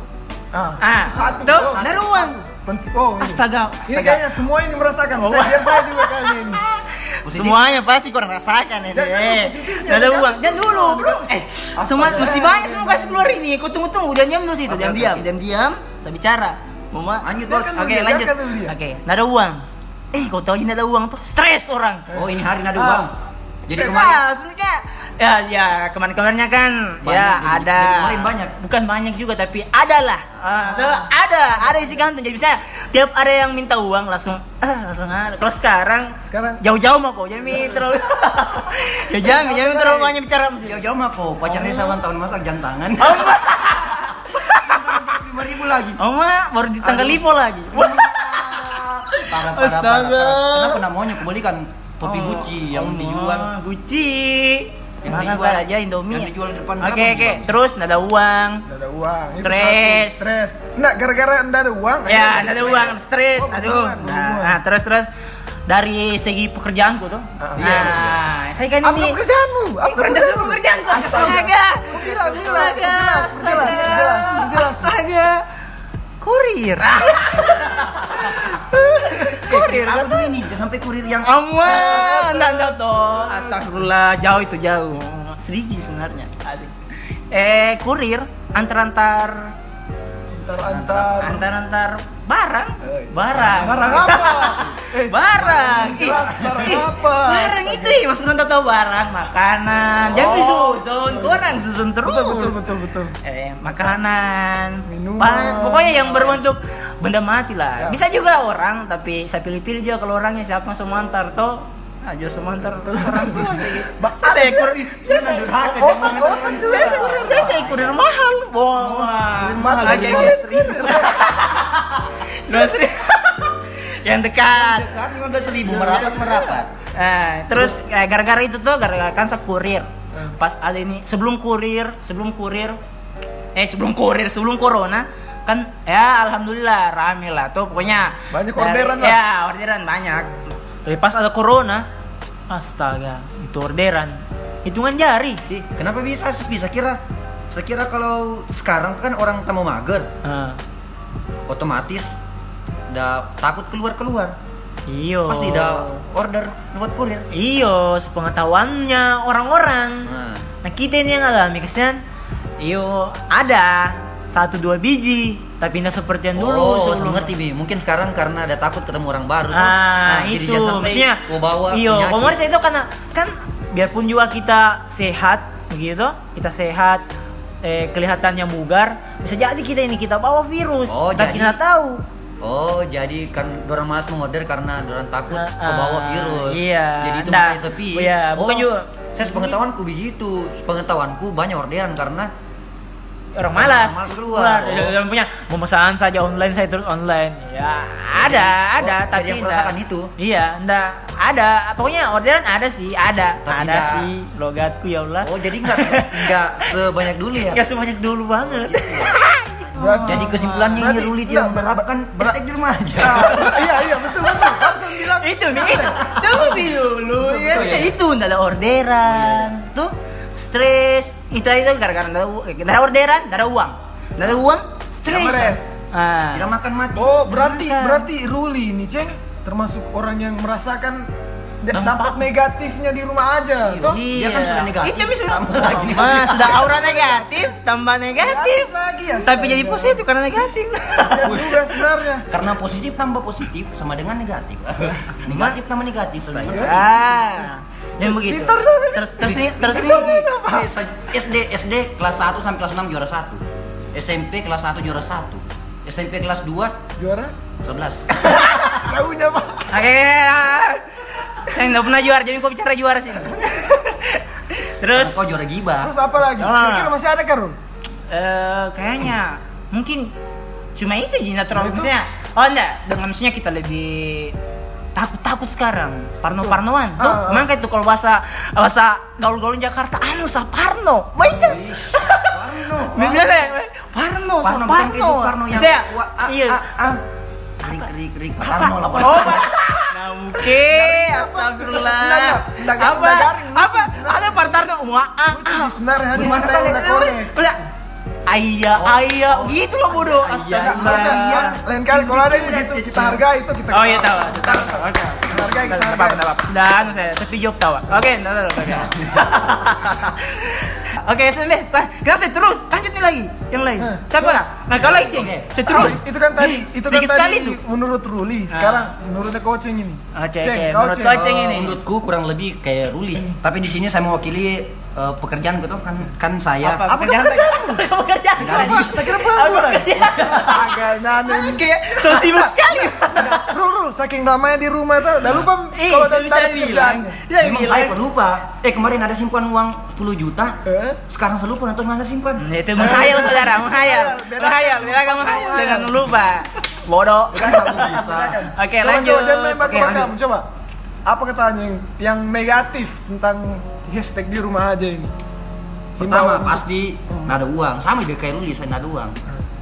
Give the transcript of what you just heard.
Ah, ah satu. tuh nara uang penting. Oh, ini. astaga Ini astaga kayaknya semua ini merasakan. Oh. Saya, biar saya juga kayaknya ini. positif. semuanya pasti kurang rasakan ini Jangan dulu, eh nada jangan. uang dan dulu belum eh semua masih banyak semua kasih keluar ini kau tunggu tunggu jangan diam dulu situ Oke, diam oke, diam oke. diam diam saya bicara mama Lanjut, Bos. oke lanjut oke nada uang eh kau tahu ini nada uang tuh stres orang Oh, ini hari nada Ah. uang. Jadi Enggak, kemarin sebenarnya ya ya kemarin-kemarinnya kan Banyak, ya jadi- ada jadi kemarin banyak. bukan banyak juga tapi ada lah Ah, ada ada isi kantung jadi misalnya tiap ada yang minta uang langsung ah langsung ada kalau sekarang Sekarang jauh-jauh mah kok mi terlalu ya jangan jangan terlalu banyak bicara jauh-jauh mah kok pacarnya sama tahun masak jam tangan. oh Lima ribu lagi. oh ma baru di tanggal lipo lagi Parah, parah, Astaga. parah, parah. Kenapa namanya kebalikan topi Oh, Gucci yang oh, dijual? Gucci Yang Mana dijual- saja Indomie yang dijual di depan oke berapa oke dijual? terus nada uang nggak ada uang. Stres. Stres. Enggak, gara-gara enggak ada uang. Ya, akhirnya ada uang, stres, Oh, aduh. Nah, nah, terus terus dari segi pekerjaanku tuh. Ah, nah, iya, saya kan Apa ini pekerjaanmu? Apa Apa kerjaan pekerjaanku? Astaga. Bilang, bilang. Astaga. Jelas, jelas, jelas, jelas. Astaga. Kurir. kurir. Apa tuh ini? Jangan sampai kurir yang Aman, enggak enggak toh. Astagfirullah, jauh itu jauh. Sedikit sebenarnya. Asik. Eh, kurir antar-antar Antar-antar. antar-antar barang, Eh, barang, Barang apa? Eh, barang, jelas, barang ih, apa? barang itu ya mas Bro tahu barang makanan jangan Oh. disusun kurang susun terus Betul, betul, betul, betul. eh makanan Minuman. pokoknya yang berbentuk benda mati lah Ya. bisa juga orang tapi saya pilih-pilih juga kalau orangnya siapa yang semua antar toh aja semua antar orang saya saya kur saya juga. saya saya kurir kurir mahal wah mahal, Oke, mahal. oke. dua seribu yang dekat kan lima belas ribu merapat merapat. Nah, terus eh, gara-gara itu tuh gara-gara kan saya kurir. Hmm. Pas ada ini sebelum kurir, sebelum kurir eh sebelum kurir, sebelum corona kan ya alhamdulillah rame lah tuh pokoknya Banyak dari- orderan lah. ya orderan banyak tapi pas ada corona astaga itu orderan hitungan jari Ih, kenapa bisa? Saya kira saya kira kalau sekarang kan orang tamu mager, Ah, otomatis udah takut keluar-keluar. iyo Pasti udah order lewat kurir. iyo sepengetahuannya orang-orang Nah, Nah kita ini yang alami kesan, iyo ada satu dua biji, tapi tidak seperti yang dulu. oh, sebelum- ngerti bi. Mungkin sekarang karena ada takut ketemu orang baru. Ah, jadi itu jangan sampai maksudnya. mau bawa Iyo, kemarin itu karena kan biarpun juga kita sehat begitu, kita sehat eh, kelihatannya bugar, bisa jadi kita ini kita bawa virus, Oh, kita jadi- kita tahu. Oh, jadi kan dorang malas mengorder karena dorang takut Ah, kebawa virus. iya. Jadi itu makanya sepi. iya, bukan Oh, juga. Saya sepengetahuanku begitu. Sepengetahuanku banyak orderan karena orang malas. Malas keluar. Dia punya memesan saja online saya terus online. Ya, ada, ada, Oh, tapi enggak. merasakan itu? Iya, enggak. Ada. Pokoknya orderan ada sih, ada. Tapi ada enggak. sih logatku ya Allah. Oh jadi nggak nggak sebanyak dulu ya? Enggak sebanyak dulu banget. Berarti Jadi kesimpulannya ini Rulit enggak, yang menerapkan praktek di rumah aja. Ah, iya iya betul betul. Harus bilang itu nih, itu. Tunggu dulu. Ya, ya, itu enggak ada orderan. Tuh, stres. Itu itu gara-gara enggak ada, u- enggak ada orderan, enggak ada uang. Enggak ada uang, stres. Tidak beres. Ah. Tidak makan mati. Oh berarti Makan. berarti Ruli ini ceng termasuk orang yang merasakan da- Dampak. dampak negatifnya di rumah aja. Iya. Toh? Dia kan sudah negatif. Itu bisa Tambah lagi Ah, sudah aura negatif, tambah negatif. Negatif lagi ya. Tapi jadi positif karena negatif. Juga sebenarnya. Karena positif tambah positif sama dengan negatif. negatif tambah negatif sama dengan ah. Yang begitu. Pintar dong. Terus terus nih- terus nih. SD SD kelas 1 sampai kelas 6 juara 1. SMP kelas 1 juara 1. SMP kelas 2 Juara? 11. Tahunya pak. Oke. Saya nggak pernah juara, jadi kok bicara juara sini. Terus Kau juara gibah. Terus apa lagi? Ah. Kira-kira masih ada kan eh kayaknya mungkin cuma itu sih Nah, itu? maksudnya oh enggak dengan maksudnya kita lebih takut takut sekarang. Parno parnoan. Tuh Ah, ah. makanya itu kalau bahasa bahasa gaul gaul Jakarta. Anu sa parno. Baca Parno. biasa parno. Sa Parno bukan parno. Parno yang saya ah, iya. ah, ah. Krik krik krik. Parno lah oh Parno. nah mungkin. Astagfirullah. Apa? apa? Ada partarno wah ah ah. Sebenarnya hanya kita udah korek. udah ayah ayah gitu loh bodoh astagfirullah harusnya lain kali kalau ada yang begitu kita hargai itu kita Oh iya tahu. Oke. Kita hargai, kita hargai. tidak apa-apa. Sudah, anu saya, saya video tahu. Oke, tahu. Oke. Oke. Lah, Kita saya terus. Lanjut nih lagi. Yang lain. Siapa? Nah, kalau lagi, Cing. Oke. Saya terus. Oh, itu kan tadi, itu kan Sedikit tadi sekali tuh. menurut Ruli. Sekarang menurutnya coaching ini. Oke, Ceng, oke. kau Menurut ini. Menurutku kurang lebih kayak Ruli. Tapi di sini saya mewakili eh, pekerjaan gitu kan kan saya Apa pekerjaan? Apa pekerjaan? Nggak ada di- Saya kira. Astaga, nana ini. Kayak so sibuk sekali. Rul, Rul, saking lamanya di rumah tuh, udah lupa Eh, kalau udah bisa bilang. pekerjaannya. Bisa Memang bilang. saya pelupa. Eh kemarin ada simpan uang 10 juta. Sekarang saya lupa atau mana simpan. Nah, Itu menghayal saudara, menghayal. Menghayal, beda kamu menghayal dengan lupa. Bodoh. Oke, lanjut. Oke, lanjut. Coba. Apa katanya yang, yang negatif tentang hashtag di rumah aja ini? Pertama pasti nggak ada uang. Sama dia kayak Ruli, saya nggak ada uang.